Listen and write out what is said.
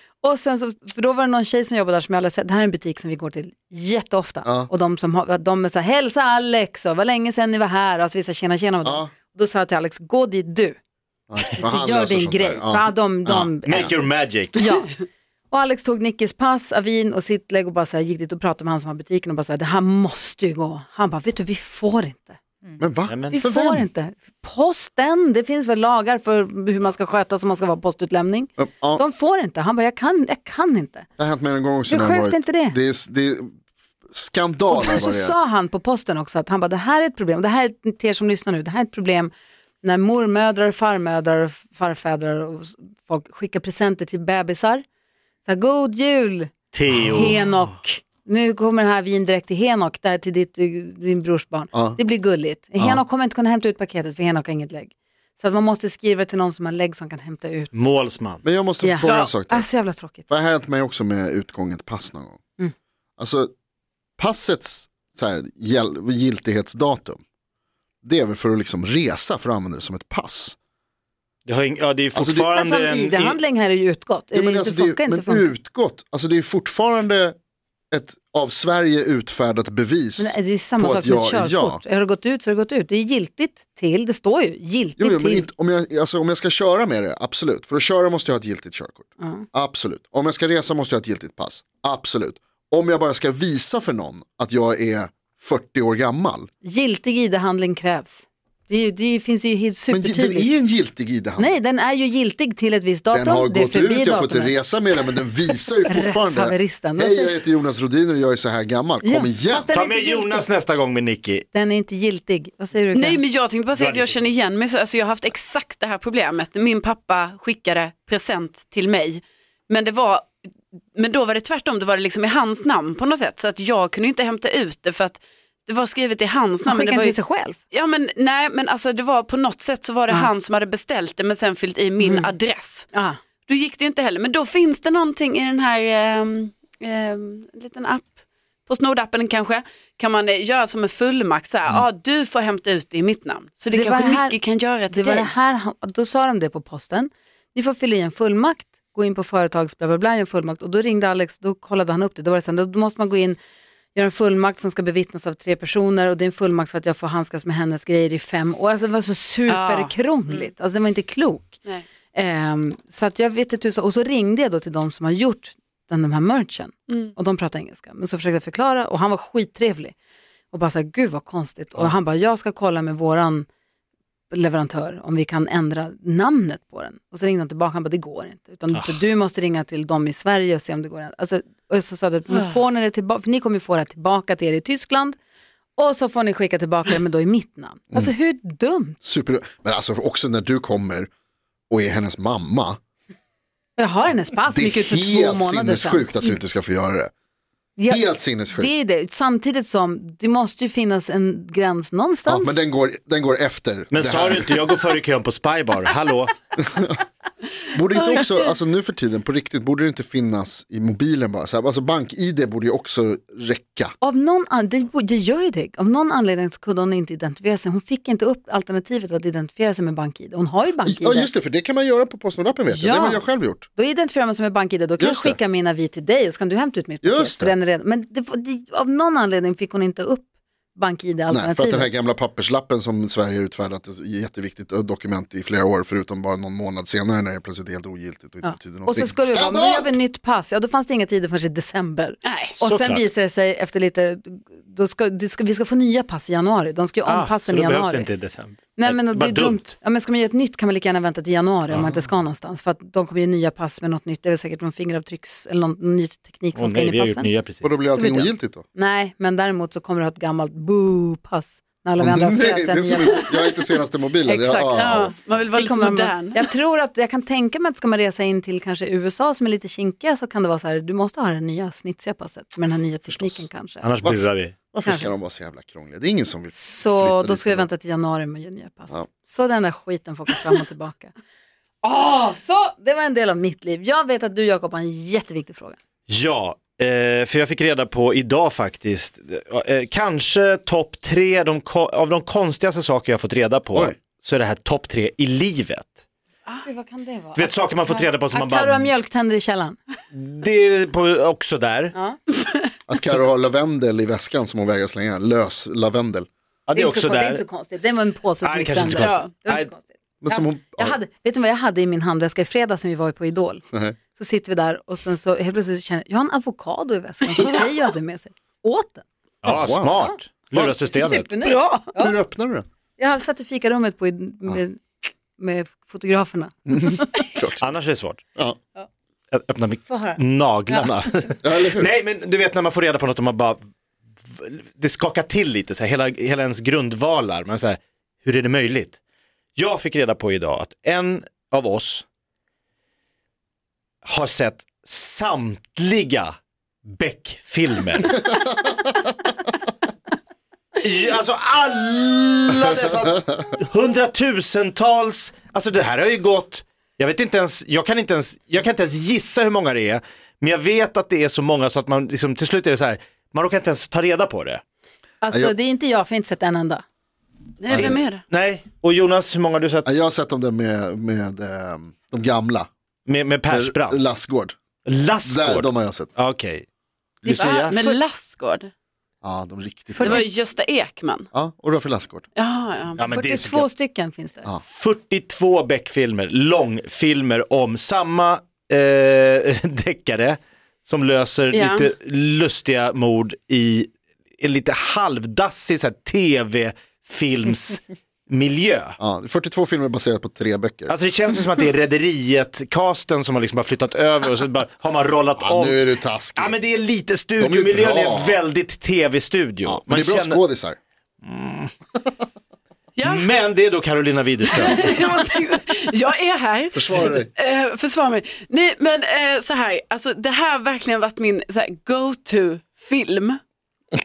Och sen så, för då var det någon tjej som jobbade där som jag aldrig sett, det här är en butik som vi går till jätteofta. Ja. Och de som har, de är så här, hälsa Alex och vad länge sedan ni var här, alltså vi sa tjena tjena med dem. ja. Då sa jag till Alex, gå dit du. ja just det, för han Gör löser din sånt där. grej. Ja. Ja. De, de, Make your magic! ja. Och Alex tog Nickes pass, Avin och sitt lägg och bara så här, gick dit och pratade med han som har butiken och bara så här, det här måste ju gå. Han bara, vet du, vi får inte. Men va? Nej, men, Vi För får vem? inte. Posten, det finns väl lagar för hur man ska sköta som man ska vara postutlämning. Ja, ja, De får inte. Han bara, jag kan, jag kan inte. det har hänt mig en gång också. Hur när jag sjukt varit- är inte det? Det är, det är skandal Och här så vad det är. sa han på posten också att han bara, det här är ett problem, det här är till er som lyssnar nu, det här är ett problem när mormödrar, farmödrar, farfäder och s- folk skickar presenter till bebisar. Så här, God jul Theo. Henok, nu kommer den här vin direkt till Henok, där till ditt, eh, din brors barn. Ja. Det blir gulligt. Henok kommer inte kunna hämta ut paketet för Henok har inget lägg. Så att man måste skriva till någon som har lägg som kan hämta ut. Målsman. Men jag måste Ja. fråga en sak. där. Äh, så jävla tråkigt. För det här har hänt mig också med utgånget pass någon gång. Mm. Alltså passets så här, gäll- giltighetsdatum, det är väl för att liksom resa för att använda det som ett pass. Det, har ing- ja, det är Alltså, det- fortfarande Alltså en en... i- ID-handling här är ju utgått. Är Ja, det men inte alltså, det funkar är, inte men så funkar det. utgått, alltså det är fortfarande ett av Sverige utfärdat bevis. Men eh, det är ju samma på sak att med ett jag är körkort. Har det gått ut så har det gått ut. Det är giltigt till, det står ju giltigt Jo, jo, men till. inte, om, jag, alltså, om jag ska köra med det, absolut. För att köra måste jag ha ett giltigt körkort. Ja. Absolut. Om jag ska resa måste jag ha ett giltigt pass. Absolut. Om jag bara ska visa för någon att jag är 40 år gammal. Giltig ID-handling krävs. Det, är ju, det finns ju helt Men gi- den supertydligt. är en giltig ID-handling. Typ Nej, den är ju giltig till ett visst datum. Den har det är gått förbi ut, jag får inte datumet. resa med den, men den visar ju fortfarande. Rättshaveristen. Hej, jag heter Jonas Rodiner och jag är så här gammal. Kom Ja, igen. fast den- Ta med Jonas nästa gång med Nicky. Den är inte giltig. Vad säger du? Nej Karin? men jag tänkte bara säga att jag känner igen mig. Så- Alltså, jag har haft exakt det här problemet. Min pappa skickade present till mig. Men, det var, men då var det tvärtom, då var det liksom i hans namn på något sätt. Så att jag kunde inte hämta ut det för att det var skrivet i hans Han namn. men skickar det var den ju- till sig själv. Ja men nej men alltså det var på något sätt så var det han som hade beställt det men sen fyllt i min adress. Mm. Ja. Då gick det ju inte heller, men då finns det någonting i den här ehm, ehm, liten app, Postnord-appen kanske, kan man eh, göra som en fullmakt, så här, ah, du får hämta ut det i mitt namn. Så det, Mm. Det kanske var här- Nicky kan göra Det till var dig. det här, han- då sa de det på posten. Ni får fylla i en fullmakt, gå in på företags bla bla bla, göra en fullmakt. Och då ringde Alex, då kollade han upp det. Då var det sen, då måste man gå in, göra en fullmakt som ska bevittnas av tre personer och det är en fullmakt för att jag får handskas med hennes grejer i fem år. Alltså det var så superkrångligt, alltså det var inte klokt. Nej. Ehm, så att jag vet inte hur, så- och så ringde jag då till de som har gjort den, den här merchen. Och de pratar engelska. Men så försökte jag förklara och han var skittrevlig. och bara så här, gud vad konstigt. Och han bara, jag ska kolla med våran leverantör om vi kan ändra namnet på den. Och så ringde han tillbaka, han bara, det går inte. Utan du måste ringa till dem i Sverige och se om det går. att ändra." Alltså, och så sa jag, men får ni det tillbaka, för ni kommer ju få det här tillbaka till er i Tyskland. Och så får ni skicka tillbaka det, men då i mitt namn. Alltså hur dumt? Super... Men alltså också när du kommer och är hennes mamma, Jag har hennes pass, det gick ut för är två helt månader sedan. sinnessjukt att du inte ska få göra det. Jag- Helt sinnessjukt. Det är det, samtidigt som det måste ju finnas en gräns någonstans. Ja, men den går, den går efter Men det sa här. du inte, jag går före i kön på Spybar, hallå? Borde inte också, alltså nu för tiden på riktigt, borde det inte finnas i mobilen bara? Så här, alltså bank-id borde ju också räcka. Av någon an- det, det gör ju det. Av någon anledning så kunde hon inte identifiera sig. Hon fick inte upp alternativet att identifiera sig med BankID. Hon har ju BankID. Ja just det, för det kan man göra på Postnord-appen vet Ja. jag. Det har jag själv gjort. Då identifierar man sig med BankID. Då kan Just det. jag skicka min avi till dig och så kan du hämta ut mitt paket. Just det. för Den är redan. Men det, var- det, av någon anledning fick hon inte upp Nej, för att BankID-alternativet. den här gamla papperslappen som Sverige har utfärdat, ett jätteviktigt eh, dokument i flera år, förutom bara någon månad senare när det plötsligt är helt ogiltigt och inte Ja. betyder Och någonting. så skulle det vara, Skandal! men då gör vi nytt pass. Ja, då fanns det inga tider förrän i december. Nej. Och sen Såklart. visar det sig efter lite, då ska, det ska, vi ska få nya pass i januari. De ska ju om Ah, så passen i då behövs januari. det inte i december. Nej men det Vad är dumt. Ja, men ska man göra ett nytt kan man lika gärna vänta till januari om man Ah. inte ska någonstans. För att de kommer ju nya pass med något nytt. Det är väl säkert någon fingeravtrycks eller någon, någon ny teknik som Åh ska nej, in vi i har gjort passen. nya precis. Och då blir Det allting vet jag. ogiltigt då? Nej, men däremot så kommer du ha ett gammalt boo-pass. När alla vi andra har Nej, fräsen det är som nya- inte, jag är inte senaste mobilen. Exakt, jag, Ja, man vill vara Det lite kommer modern. man, jag tror att jag kan tänka mig att ska man resa in till kanske USA som är lite kinkiga så kan det vara så här, du måste ha det nya snitsiga passet med den här nya tekniken kanske. Annars Varför? buar vi. Varför Kanske. ska de vara så jävla krångliga? Det är ingen som vill Så då flytta dit ska vi ändå. vänta till januari med att göra nya pass. Ja. Så den där skiten får åka fram och tillbaka. Åh, så det var en del av mitt liv. Jag vet att du Jakob har en jätteviktig fråga. Ja, eh, för jag fick reda på idag faktiskt, eh, kanske topp tre de, ko- av de konstigaste saker jag fått reda på, Oj. så är det här topp tre i livet. Gud, vad kan det vara? Du vet saker man fått reda på som man att Carro har bara, mjölktänder i källaren. det är på, också där. Ja. Att Carro har lavendel i väskan som hon vägrar slänga, lös lavendel. Ja, det är inte så, också kon- det är där. inte så konstigt. Det var en påse Nej, som det gick kanske inte sönder. är konstigt. Ja, det var inte Nej. så konstigt. Men som hon, Jag hade, vet du vad jag hade i min handväska i fredags när vi var på Idol? Nej. Så sitter vi där och sen så helt plötsligt så känner jag, jag har en avokado i väskan som Keyyo hade med sig. Åt den. Ja, Wow. smart. Lura systemet. Supernöjd. Bra. Ja. Hur öppnar du den? Jag satt i fikarummet på, Id- med, med fotograferna. Annars är det svårt. Ja. Att öppna med Få höra. naglarna. Ja, eller hur? Nej, men du vet när man får reda på något och man bara, det skakar till lite, så här, hela, hela ens grundvalar. Man så här, hur är det möjligt? Jag fick reda på idag att en av oss har sett samtliga Beck-filmer. I- alltså alla dessa hundratusentals, alltså det här har ju gått, jag vet inte ens, jag kan inte ens, jag kan inte ens gissa hur många det är, men jag vet att det är så många så att man liksom, till slut är det så här, man råkar inte ens ta reda på det. Alltså Ja, jag- det är inte jag, för jag har inte sett en enda. Nej, vem är det? Nej, och Jonas, hur många har du sett Ja, Jag har sett om det med, med ehm, de gamla. med, med Persbrandt? Lassgård. Där, Lassgård? de har jag sett. Ja, Okej. Lucia? Va? Men Lassgård? Ja, de riktigt. Det var ju Gösta Ekman. Ja, och Raffe Lassgård. Ja, ja. Ja, men det är så 42 stycken finns det. Ja. 42 Beck-filmer, långfilmer om samma eh, deckare som löser Ja. lite lustiga mord i en lite halvdassig så här tv-filmsmiljö. Ja, 42 filmer baserat på tre böcker. Alltså det känns ju som att det är Rederiet-casten som har liksom bara flyttat över och så bara har man rollat ja, om. nu är du taskig. Ja men det är lite De studiomiljön är bra. är väldigt tv-studio. Ja, men Man det är bra känner- skådisar. Ja. men det är då Carolina Widerström. Jag, tänkte, jag är här. Försvara dig. Eh, försvara mig. Nej, men eh, så här, alltså, det här har verkligen varit min så här, go-to-film.